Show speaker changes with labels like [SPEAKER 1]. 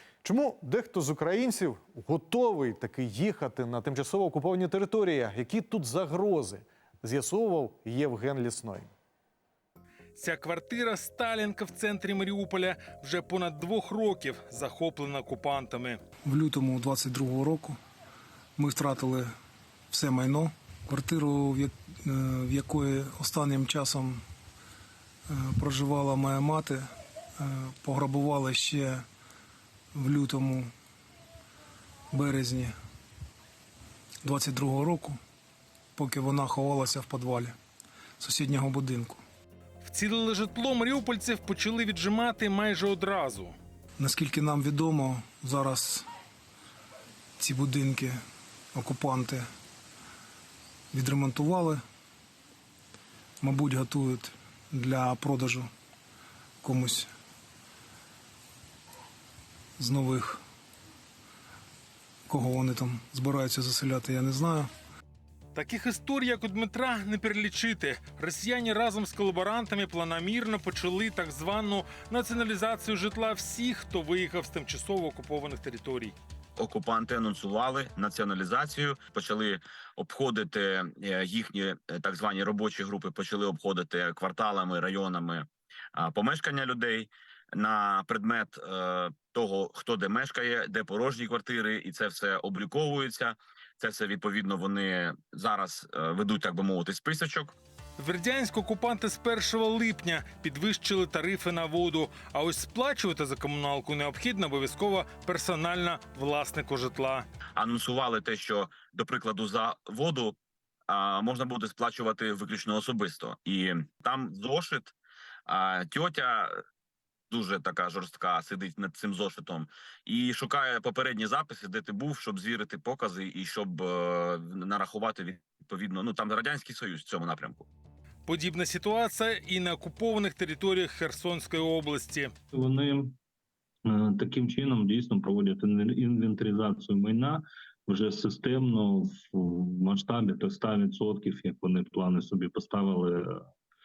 [SPEAKER 1] Чому дехто з українців готовий таки їхати на тимчасово окуповані території? Які тут загрози? З'ясовував Євген Лісной.
[SPEAKER 2] Ця квартира Сталінка в центрі Маріуполя вже понад двох років захоплена окупантами.
[SPEAKER 3] В лютому 22-го року ми втратили все майно. Квартиру, в е, якої останнім часом е, проживала моя мати, е, пограбували ще в лютому, березні 22-го року, поки вона ховалася в підвалі сусіднього будинку.
[SPEAKER 2] Вцілили житло маріупольців почали віджимати майже одразу.
[SPEAKER 3] Наскільки нам відомо, зараз ці будинки окупанти відремонтували, мабуть, готують для продажу комусь з нових. Кого вони там збираються заселяти, я не знаю.
[SPEAKER 2] Таких історій, як у Дмитра, не перелічити. Росіяни разом з колаборантами планомірно почали так звану націоналізацію житла всіх, хто виїхав з тимчасово окупованих територій.
[SPEAKER 4] окупанти анонсували націоналізацію, почали обходити е, їхні е, так звані робочі групи, почали обходити кварталами, районами помешкання людей на предмет е, того, хто де мешкає, де порожні квартири, і це все обліковується. Це все відповідно вони зараз е, ведуть, так би мовити, списочок.
[SPEAKER 2] В Бердянську окупанти з 1 липня підвищили тарифи на воду. А ось сплачувати за комуналку необхідно обов'язково персонально власнику житла.
[SPEAKER 4] анонсували те, що до прикладу за воду а, можна буде сплачувати виключно особисто, і там зошит. А, тьотя дуже така жорстка сидить над цим зошитом і шукає попередні записи, де ти був, щоб звірити покази і щоб е, нарахувати відповідно. Ну там радянський союз в цьому напрямку.
[SPEAKER 2] Подібна ситуація і на окупованих територіях Херсонської області.
[SPEAKER 5] Вони е, таким чином дійсно проводять інвентаризацію майна вже системно в масштабі до 100%, як вони плани собі поставили.